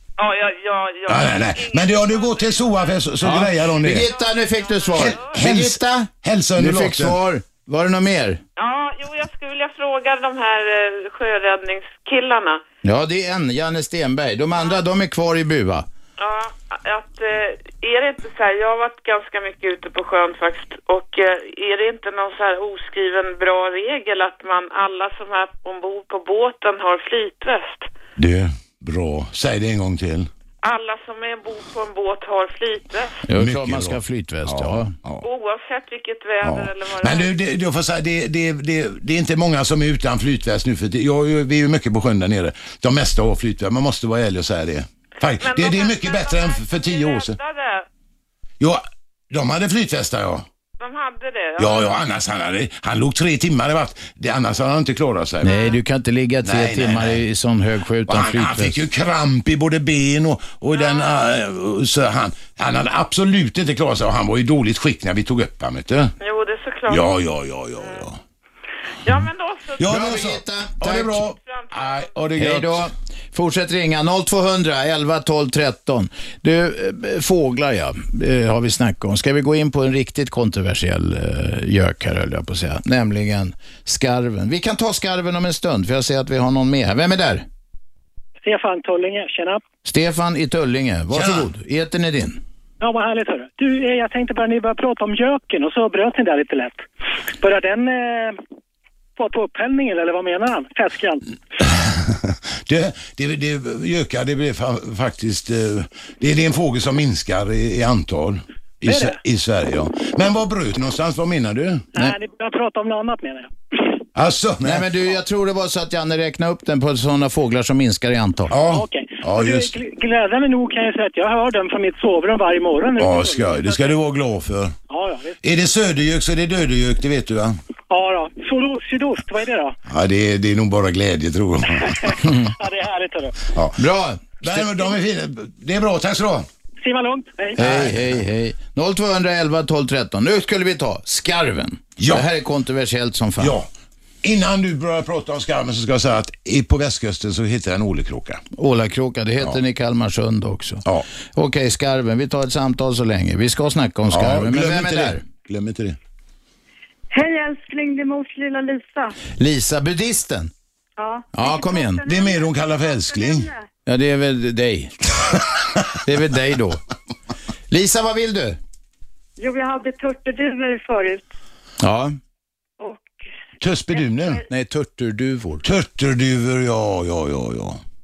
Ja, ja, ja. ja. Nej, nej, nej. Men det, om du går till en zooaffär så, så grejar de det. Birgitta, nu fick du svar. Häls- Birgitta, hälsa du fick underlåten. svar. Var det något mer? Ja, jo, jag skulle vilja fråga de här eh, sjöräddningskillarna. Ja, det är en, Janne Stenberg. De andra, de är kvar i bua. Ja, att eh, är det inte så här, jag har varit ganska mycket ute på sjön faktiskt och eh, är det inte någon så här oskriven bra regel att man, alla som är ombord på båten har flytväst? Du, bra. Säg det en gång till. Alla som är ombord på en båt har flytväst Ja, det är Mycket klart man ska ha bra. flytväst, ja. ja. oavsett vilket väder eller vad Men det du, är. det, jag får säga, det, det, det, det är inte många som är utan flytväst nu för det, jag, jag- vi är ju mycket på sjön där nere. De mesta har flytväst, man måste vara ärlig och säga det. Fakt, Men det, de det är här- mycket men bättre de än här för- för tio år sedan. räddade, Ja, de hade flytvästar ja. De hade det? Ja, ja, annars han hade, han låg tre timmar i vatten. Det- Annars hade han inte klarat sig. Nej, du kan inte ligga tre Nej, nej, timmar nej. i sån hög sjö Och utan Han, han fick flytväst. ju kramp i både ben och, och den, äh, så han, han hade absolut inte klarat sig och han var i dåligt skick när vi tog upp honom. vet du? Jo, det är såklart. Ja, ja, ja, ja, ja. Mm. Ja, men då så. Ja, Bra, då så. Birgitta. Ha det Tack. bra. Nej, ha det Hej gött. då. Fortsätt ringa 0200 11 12 13. Du, eh, fåglar ja, eh, har vi snackat om. Ska vi gå in på en riktigt kontroversiell eh, gök här höll jag på att säga. Nämligen skarven. Vi kan ta skarven om en stund för jag ser att vi har någon med här. Vem är där? Stefan Tullinge, tjena. Stefan i Tullinge. Varsågod, etern är din. Ja, vad härligt hörru. Du, eh, jag tänkte bara ni började prata om göken och så bröt ni där lite lätt. Börjar den eh, vara på upphällningen eller vad menar han? Fäskan? Mm, Det, det, det gökar, det blir fa- faktiskt, eh, det, det är en fågel som minskar i, i antal i, Är Sve- det? i Sverige. Ja. Men var bröt någonstans, vad menar du? Nej, ni började prata om något annat menar jag. Alltså, nej. Nej men du, jag tror det var så att Janne räknade upp den på sådana fåglar som minskar i antal. ja, Okej. ja, Du, just gl- Glädjande nog kan jag säga att jag hör den från mitt sovrum varje morgon. nu. ja, ska, det ska du vara glad för. Ja, ja, visst. Är det södergök så är det dödergök, det vet du va? Ja, då. Sol- sydost, vad är det då? Ja, det, är- det är nog bara glädje tror jag. ja, det är härligt hörru. Ja. Bra. Men de är fina. Det är bra, tack så du ha. Simma lugnt. Hej. Hej, hej, hej. 0211 12 13. Nu skulle vi ta skarven. Ja. Det här är kontroversiellt som fan. Ja, Innan du börjar prata om skarven så ska jag säga att i- på västkusten så hittade jag en ålekråka. Ålakråka, det heter den i Kalmarsund också. Ja. Okej, skarven. Vi tar ett samtal så länge. Vi ska snacka om skarven. men glöm vem är inte där? det. Glöm inte det. Hej älskling, det är mors lilla Lisa. Lisa, buddhisten. Ja. Ja, kom igen. Det är mer hon kallar för älskling. Ja, det är väl dig. det är väl dig då. Lisa, vad vill du? Jo, jag hade turturduvor förut. Ja. Tussbeduner? Nej, turturduvor. Turturduvor, ja, ja, ja, ja.